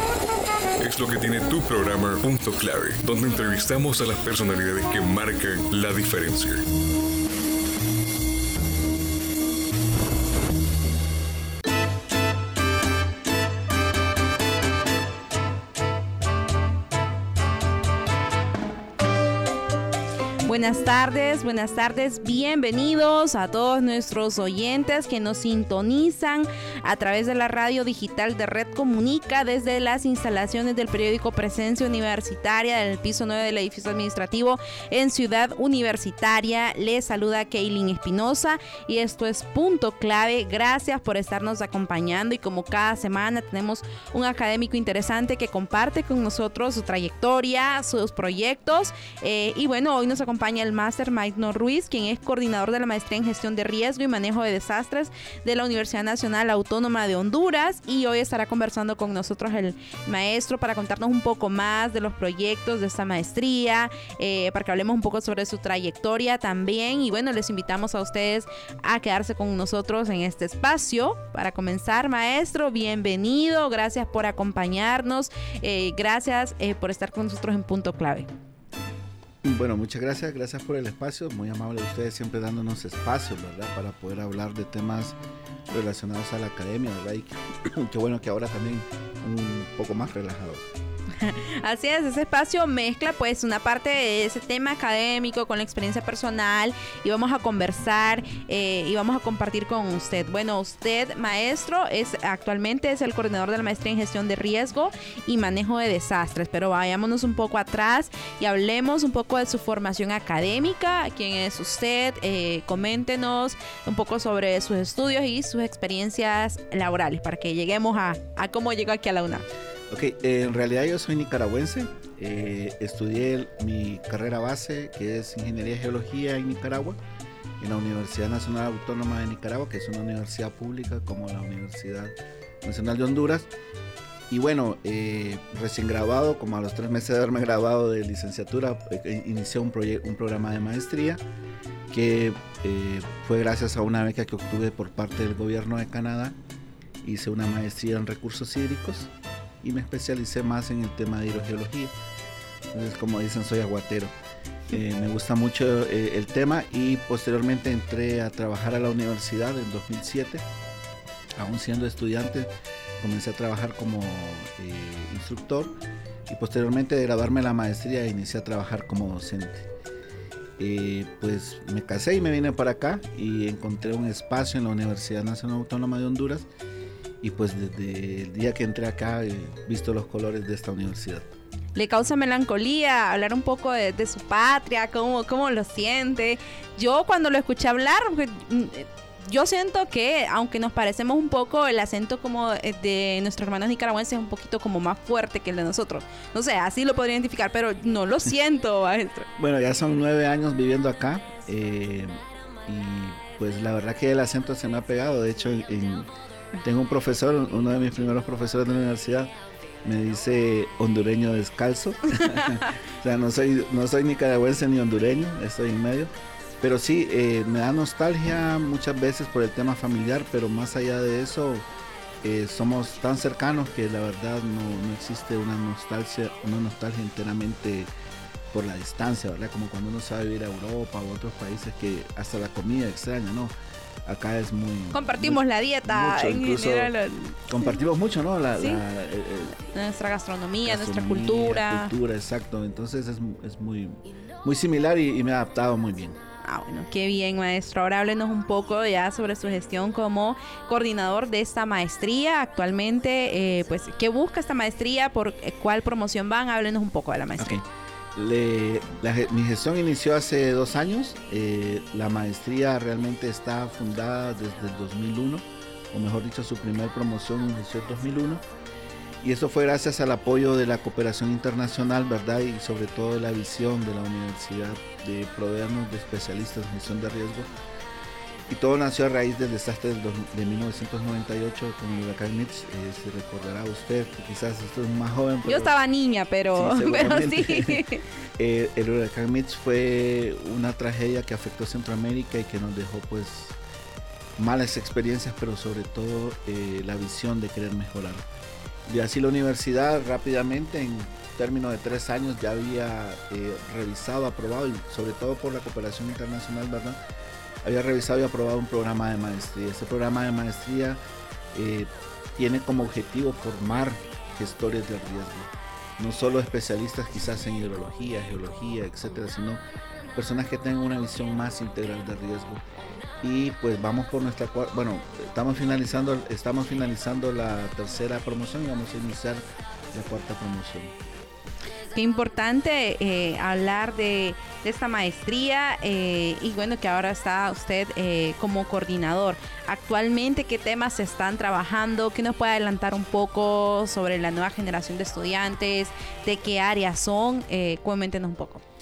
Es lo que tiene tu programa Punto Clave, donde entrevistamos a las personalidades que marcan la diferencia. Buenas tardes, buenas tardes, bienvenidos a todos nuestros oyentes que nos sintonizan a través de la radio digital de Red Comunica desde las instalaciones del periódico Presencia Universitaria del piso 9 del edificio administrativo en Ciudad Universitaria. Les saluda Kaylin Espinosa y esto es Punto Clave. Gracias por estarnos acompañando y como cada semana tenemos un académico interesante que comparte con nosotros su trayectoria, sus proyectos eh, y bueno, hoy nos acompaña el máster Mike Ruiz, quien es coordinador de la maestría en gestión de riesgo y manejo de desastres de la Universidad Nacional Autónoma de Honduras. Y hoy estará conversando con nosotros el maestro para contarnos un poco más de los proyectos de esta maestría, eh, para que hablemos un poco sobre su trayectoria también. Y bueno, les invitamos a ustedes a quedarse con nosotros en este espacio. Para comenzar, maestro, bienvenido. Gracias por acompañarnos. Eh, gracias eh, por estar con nosotros en Punto Clave. Bueno, muchas gracias, gracias por el espacio, muy amable de ustedes siempre dándonos espacio, ¿verdad? Para poder hablar de temas relacionados a la academia, ¿verdad? Y qué bueno que ahora también un poco más relajados. Así es, ese espacio mezcla pues una parte de ese tema académico con la experiencia personal y vamos a conversar eh, y vamos a compartir con usted. Bueno, usted maestro es actualmente es el coordinador de la maestría en gestión de riesgo y manejo de desastres, pero vayámonos un poco atrás y hablemos un poco de su formación académica, quién es usted, eh, coméntenos un poco sobre sus estudios y sus experiencias laborales para que lleguemos a, a cómo llegó aquí a la UNAM. Ok, eh, en realidad yo soy nicaragüense. Eh, estudié mi carrera base, que es Ingeniería y Geología en Nicaragua, en la Universidad Nacional Autónoma de Nicaragua, que es una universidad pública como la Universidad Nacional de Honduras. Y bueno, eh, recién graduado, como a los tres meses de haberme graduado de licenciatura, inicié un, un programa de maestría que fue gracias a una beca que obtuve por parte del gobierno de Canadá. Hice una maestría en recursos hídricos y me especialicé más en el tema de hidrogeología. Entonces, como dicen, soy aguatero. Eh, me gusta mucho eh, el tema y posteriormente entré a trabajar a la universidad en 2007. Aún siendo estudiante, comencé a trabajar como eh, instructor y posteriormente de graduarme la maestría inicié a trabajar como docente. pues me casé y me vine para acá y encontré un espacio en la Universidad Nacional Autónoma de Honduras y pues desde el día que entré acá he visto los colores de esta universidad. Le causa melancolía hablar un poco de, su patria, cómo, cómo lo siente. Yo cuando lo escuché hablar, mm, yo siento que, aunque nos parecemos un poco, el acento como de nuestros hermanos nicaragüenses es un poquito como más fuerte que el de nosotros. No sé, así lo podría identificar, pero no lo siento, maestro. Bueno, ya son nueve años viviendo acá eh, y pues la verdad que el acento se me ha pegado. De hecho, en tengo un profesor, uno de mis primeros profesores de la universidad, me dice hondureño descalzo. o sea, no soy, no soy nicaragüense ni hondureño, estoy en medio. Pero sí, eh, me da nostalgia muchas veces por el tema familiar, pero más allá de eso, eh, somos tan cercanos que la verdad no, no, existe una nostalgia, una nostalgia enteramente por la distancia, ¿verdad? Como cuando uno sabe vivir a Europa o otros países que hasta la comida extraña, ¿no? Acá es muy... Compartimos la dieta, compartimos mucho, ¿no? La, nuestra gastronomía, nuestra cultura. Cultura, exacto. Entonces es, es muy, muy similar y, me ha adaptado muy bien. Ah, bueno, qué bien, maestro. Ahora háblenos un poco ya sobre su gestión como coordinador de esta maestría. Actualmente, eh, pues, ¿qué busca esta maestría? ¿Por cuál promoción van? Háblenos un poco de la maestría mi gestión inició hace dos años. Eh, la maestría realmente está fundada desde el 2001, o mejor dicho, su primer promoción inició en 2001. Y eso fue gracias al apoyo de la cooperación internacional, ¿verdad? Y sobre todo de la visión de la universidad de proveernos de especialistas en gestión de riesgo. Y todo nació a raíz del desastre de 1998 con el huracán Mitch. Eh, se recordará usted, quizás usted es más joven. Yo estaba niña, pero sí. Pero sí. Eh, el huracán Mitch fue una tragedia que afectó a Centroamérica y que nos dejó pues malas experiencias, pero sobre todo eh, la visión de querer mejorar. Y así la universidad rápidamente, en términos de tres años, ya había revisado, aprobado, y sobre todo por la cooperación internacional, ¿verdad? Había revisado y aprobado un programa de maestría. Este programa de maestría eh, tiene como objetivo formar gestores de riesgo. No solo especialistas quizás en hidrología, geología, etcétera, sino personas que tengan una visión más integral de riesgo. Y pues vamos por nuestra bueno, estamos finalizando, estamos finalizando la tercera promoción y vamos a iniciar la cuarta promoción. Qué importante eh, hablar de, esta maestría eh, y bueno, que ahora está usted eh, como coordinador. Actualmente, ¿qué temas se están trabajando? ¿Qué nos puede adelantar un poco sobre la nueva generación de estudiantes? ¿De qué áreas son? coméntenos un poco.